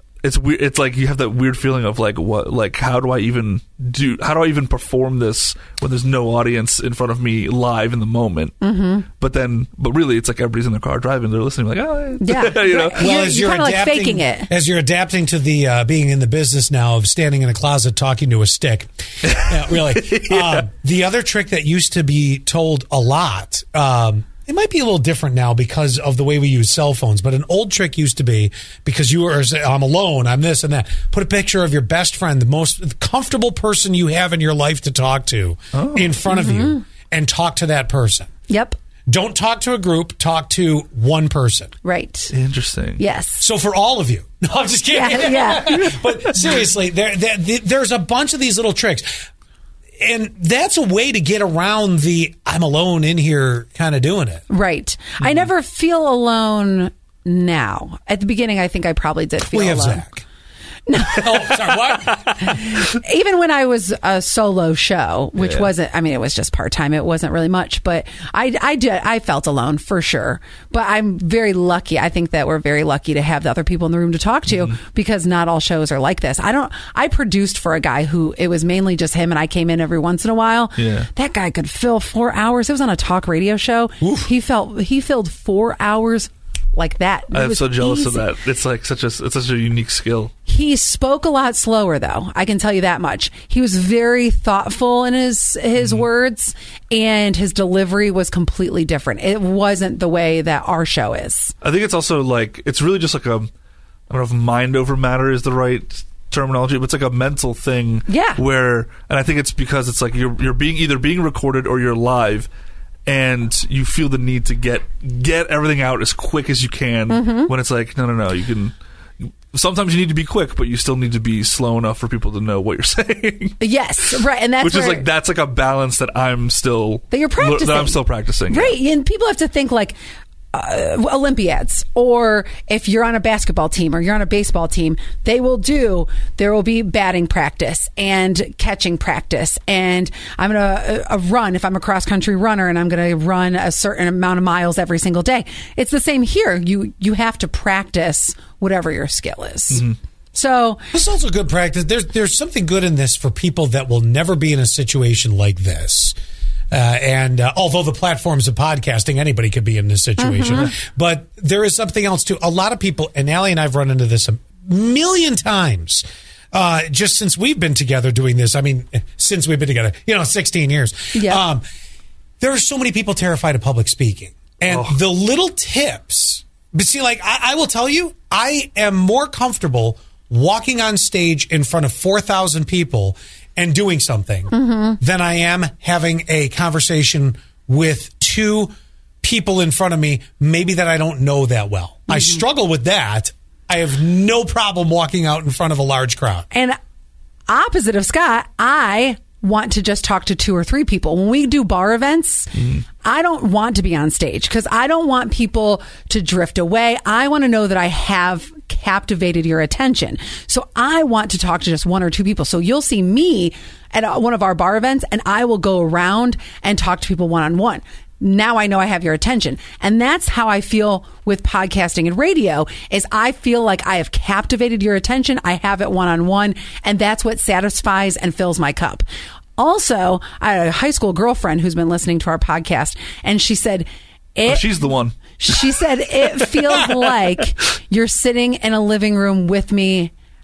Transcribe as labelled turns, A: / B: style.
A: It's weird. It's like you have that weird feeling of like what, like how do I even do? How do I even perform this when there's no audience in front of me live in the moment? Mm-hmm. But then, but really, it's like everybody's in their car driving. They're listening, like, oh,
B: Yeah.
A: you know,
B: Right. You're- you're kinda like faking it.
C: as you're adapting to the uh, being in the business now of standing in a closet talking to a stick. Yeah, really, um, the other trick that used to be told a lot. Um, it might be a little different now because of the way we use cell phones, but an old trick used to be because you are I'm alone, I'm this and that. Put a picture of your best friend, the most comfortable person you have in your life to talk to,
B: Oh.
C: in front of
B: Mm-hmm.
C: you, and talk to that person.
B: yep
C: Don't talk to a group. Talk to one person.
B: right
A: interesting.
B: yes
C: So for all of you, no, I'm just kidding.
B: Yeah, yeah.
C: but seriously, there, there, there's a bunch of these little tricks, and that's a way to get around the "I'm alone in here" kind of doing it. Mm-hmm.
B: Right. I never feel alone now. At the beginning, I think I probably did feel
C: We have
B: alone.
C: Zach. oh, sorry. What?
B: Even when I was a solo show, which
A: Yeah.
B: wasn't, I mean, it was just part time. It wasn't really much, but I, I did, I felt alone for sure. But I'm very lucky. I think that we're very lucky to have the other people in the room to talk to
A: Mm-hmm.
B: because not all shows are like this. I don't, I produced for a guy who it was mainly just him and I came in every once in a while.
A: Yeah.
B: That guy could fill four hours. It was on a talk radio show. He felt, he filled four hours like that. It
A: I'm
B: was
A: so jealous of
B: easy.
A: that. It's like such a it's such a unique skill.
B: He spoke a lot slower, though. I can tell you that much. He was very thoughtful in his his
A: Mm-hmm.
B: words, and his delivery was completely different. It wasn't the way that our show is.
A: I think it's also like it's really just like a I don't know if mind over matter is the right terminology, but it's like a mental thing.
B: Yeah.
A: Where and I think it's because it's like you're you're being either being recorded or you're live and you feel the need to get get everything out as quick as you can
B: Mm-hmm.
A: when it's like, no no no, you can Sometimes you need to be quick, but you still need to be slow enough for people to know what you're saying.
B: Yes, right, and that's
A: Which is
B: where-
A: like that's like a balance that I'm still
B: That you're
A: That
B: practicing.
A: I'm still practicing. yeah.
B: Right, and people have to think like uh, Olympiads, or if you're on a basketball team or you're on a baseball team, they will do. There will be batting practice and catching practice, and I'm gonna uh, uh, run if I'm a cross country runner, and I'm gonna run a certain amount of miles every single day. It's the same here. You you have to practice whatever your skill is. So
C: This is also good practice. There's there's something good in this for people that will never be in a situation like this. Uh, and uh, although the platforms of podcasting, anybody could be in this situation. But there is something else too. A lot of people, and Allie and I've run into this a million times. Uh, just since we've been together doing this, I mean, since we've been together, you know, 16 years.
B: Yeah.
C: Um, there are so many people terrified of public speaking. And the little tips, but see, like, I, I will tell you, I am more comfortable walking on stage in front of 4,000 people and doing something than I am having a conversation with two people in front of me, maybe that I don't know that well. I struggle with that. I have no problem walking out in front of a large crowd.
B: And opposite of Scott, I want to just talk to two or three people. When we do bar events, I don't want to be on stage because I don't want people to drift away. I want to know that I have captivated your attention. So I want to talk to just one or two people. So you'll see me at uh, one of our bar events and I will go around and talk to people one on one now I know I have your attention. And that's how I feel with podcasting and radio is I feel like I have captivated your attention. I have it one on one and that's what satisfies and fills my cup. Also, I had a high school girlfriend who's been listening to our podcast and she said,
A: Oh,
B: it,
A: she's the one.
B: she said, it feels like you're sitting in a living room with me